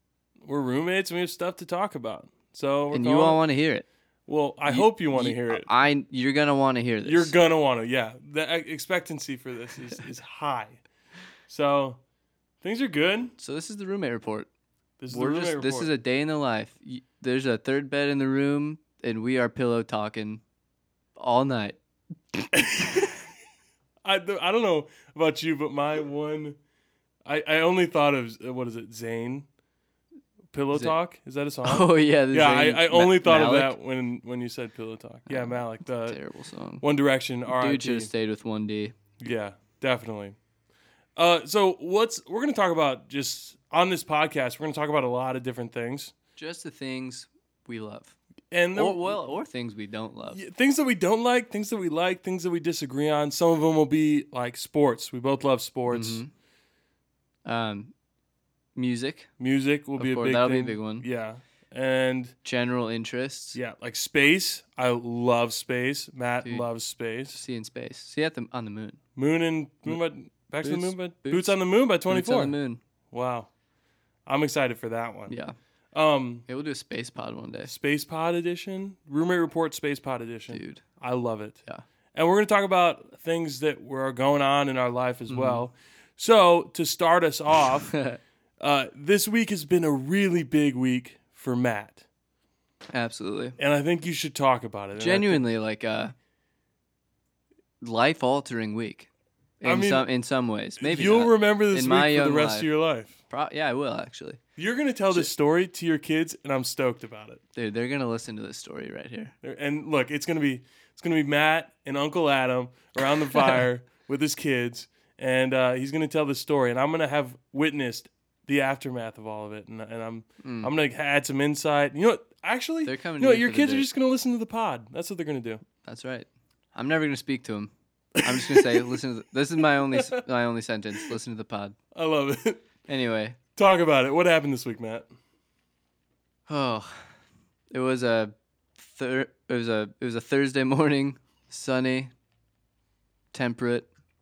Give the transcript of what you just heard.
we're roommates and we have stuff to talk about. So we're and calling you it- all want to hear it. Well, I hope you want to hear it. I you're going to want to hear this. You're gonna want to. Yeah, the e- expectancy for this is is high. So things are good. so this is the roommate report. This is We're the just roommate this is report. a day in the life. Y- There's a third bed in the room, and we are pillow talking all night. I th- I don't know about you, but my one, I I only thought of uh, what is it, Zane, Pillow Zane- Talk? Is that a song? Oh yeah, the yeah, Zayn I, I Ma- only thought Malik. Oh, of that when when you said Pillow Talk. Yeah, Malik, the Terrible song. One Direction, Dude should R.I.P. have stayed with One D. Yeah, definitely. Uh, so what's we're gonna talk about just on this podcast? We're gonna talk about a lot of different things, Just the things we love, and the- or well, or things we don't love. Yeah, things that we don't like, things that we like, things that we disagree on. Some of them will be like sports. We both love sports. Mhm. Um, music, Music will Of be a course, big that'll be a thing. big one. Yeah. And general interests. yeah, like space. I love space. Matt Dude. loves space. See in space. See at the on the moon. Moon and moon by, back to the Boots- moon by boots, Boots- on the moon by twenty Boots four. on the moon. Wow. I'm excited for that one. Yeah. Um Hey, we'll do a space pod one day, Space Pod Edition. Roommate Report Space Pod Edition. dude. I love it. Yeah. And we're going to talk about things that were going on in our life Mm-hmm. as well. So, to start us off, uh, this week has been a really big week for Matt. Absolutely. And I think you should talk about it. And I genuinely like a life altering week in I mean, some in some ways think maybe You'll not. remember this In week my for the young rest life. of your life. Pro- yeah i will actually You're going to tell this story to your kids, and I'm stoked about it. dude they're gonna listen to this story right here And look, it's going to be it's going to be Matt and Uncle Adam around the fire with his kids, and uh, he's going to tell the story, and I'm going to have witnessed the aftermath of all of it, and, and I'm Mm. I'm going to add some insight. You know, what? actually, They're coming You know, to what? you your for the kids are dirt. just going to listen to the pod. That's what they're going to do. that's right i'm never gonna speak to him i'm just gonna say listen to the- this is my only s- my only sentence listen to the pod I love it. anyway Talk about it. What happened this week, Matt? oh it was a thir- it was a it was a thursday morning sunny temperate